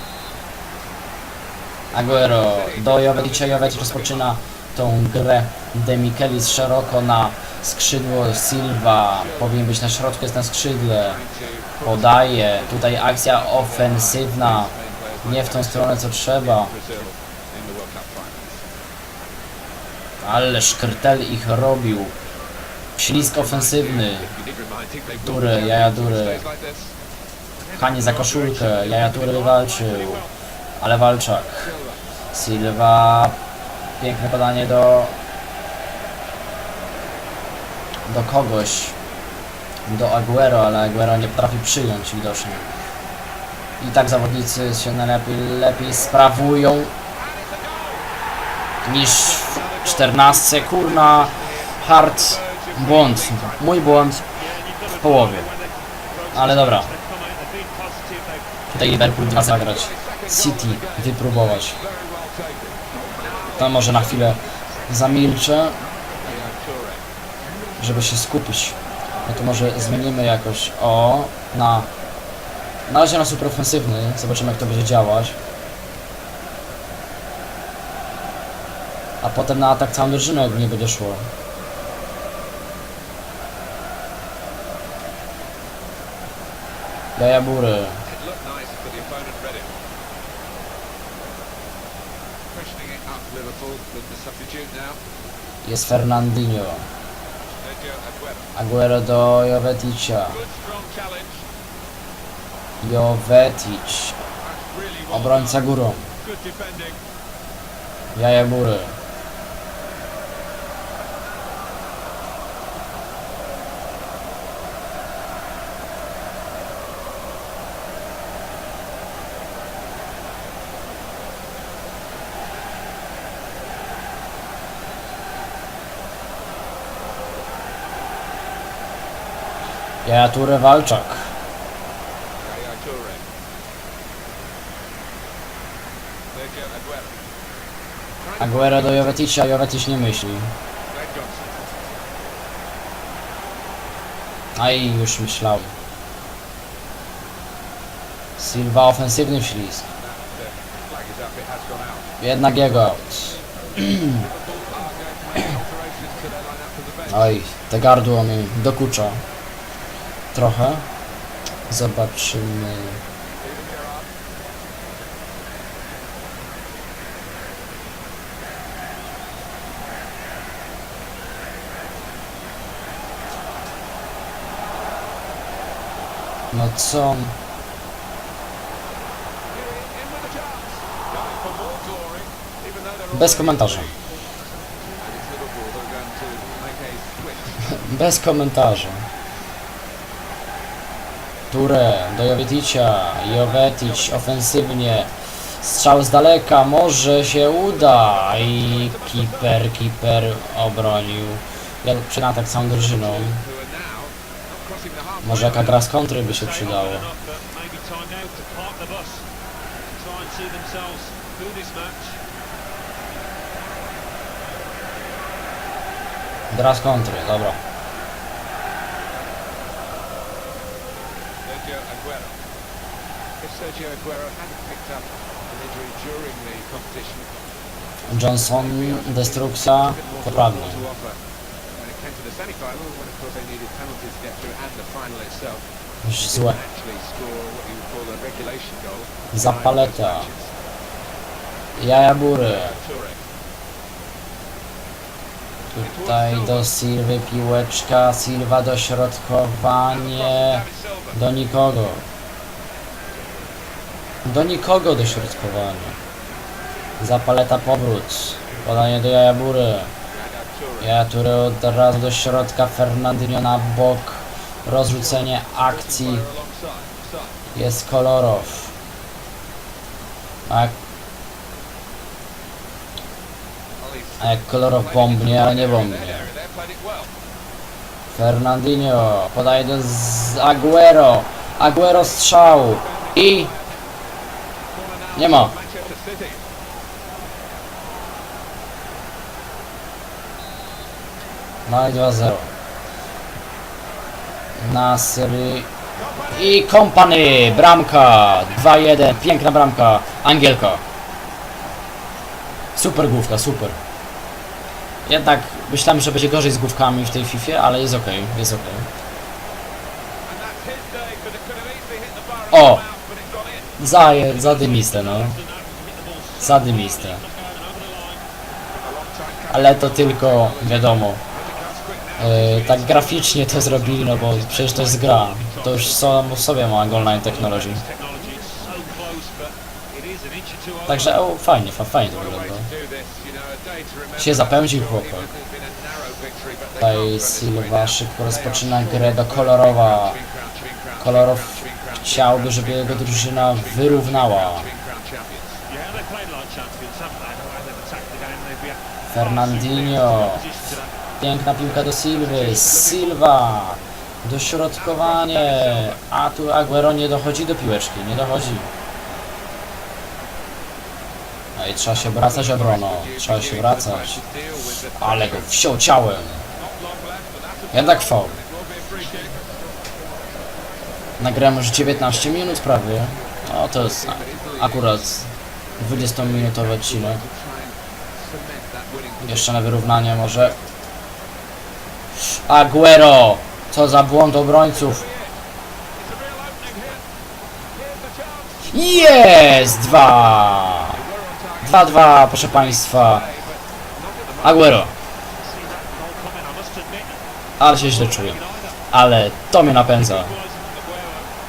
Aguero do Joveticia. Jovetic rozpoczyna tą grę De Michelis szeroko na skrzydło Silva. Powinien być na środku, jest na skrzydle. Podaje. Tutaj akcja ofensywna. Nie w tą stronę co trzeba. Ale Szkrtel ich robił. Ślisk ofensywny. Dury, jaja dury. Pchanie za koszulkę. Jaja Tury walczył. Ale Walczak. Silva. Piękne podanie do... Do kogoś. Do Aguero, ale Aguero nie potrafi przyjąć widocznie. I tak zawodnicy się najlepiej lepiej sprawują niż w 14. Kurna. Hard. Błąd. Mój błąd w połowie. Ale dobra. Tutaj Liverpool ma zagrać. City wypróbować. To może na chwilę zamilczę, żeby się skupić. No to może zmienimy jakoś o na na razie na super ofensywny. Zobaczymy jak to będzie działać. A potem na atak całą drużynę jak nie będzie szło. Jaja bury. It looked nice, but the opponent read it. Questioning it up Liverpool with the substitute now. Jest Fernandinho. Aguero. Do Joveticia. Jovetic. Obrońca górą. Jaja bury. Jaja Ture Walczak. Yaya Toure. Sergio Aguero. Do Joveticia. Jovetic nie myśli. Glenn Johnson. A i już myślałem. Silva ofensywny ślizg. Jednak jego out. Oj, te gardło mi dokucza. Trochę. Zobaczymy. No co? Bez komentarza. lead. And it's Liverpool that are going to make a switch. Bez komentarza. Ture do Joveticia. Jovetic ofensywnie. Strzał z daleka. Może się uda. I kiper, kiper obronił. Jak przy atak drużyną. Może jaka gra z kontry by się przydało. But maybe time Sergio Aguero. If Sergio Aguero hadn't picked up an injury during the competition, Johnson, destrukcja, poprawnie. Źle. Za paleta. Jaja. Tutaj do Silwy piłeczka, Silva dośrodkowanie. Do nikogo. Do nikogo dośrodkowanie. Zapaleta powrót. Podanie do Jajabury. Jajabury od razu do środka, Fernandinho na bok. Rozrzucenie akcji. Jest kolorow. A jak kolorow bombnie, ale nie bombnie. Fernandinho podaje do Aguero. Aguero strzał. I nie ma. No i 2-0. Nasry i Company. Bramka. 2-1. Piękna bramka. Angielka. Super główka, super. Jednak Myślałem, że będzie gorzej z główkami w tej FIFA, ale jest ok, jest ok. O! Za, zadymiste, no. Zadymiste. Ale to tylko, wiadomo. Yy, tak graficznie to zrobili, no bo przecież to jest gra. To już samo w sobie ma Goldline Technology. Także o, fajnie, fajnie to wygląda. Się zapełnił chłopak. Tutaj Silva szybko rozpoczyna grę do Kolorowa. Kolorow chciałby, żeby jego drużyna wyrównała. Fernandinho. Piękna piłka do Silwy. Silva. Dośrodkowanie. A tu Aguero nie dochodzi do piłeczki. Nie dochodzi. No i trzeba się wracać obroną. Trzeba się wracać. Ale go wsiął ciałem. Jednak faul. Nagrałem już 19 minut prawie. No to jest akurat 20-minutowy odcinek. Jeszcze na wyrównanie może. Aguero! Co za błąd obrońców. Jest! Dwa! 2-2, proszę Państwa. Aguero ale się źle czuję. Ale to mnie napędza.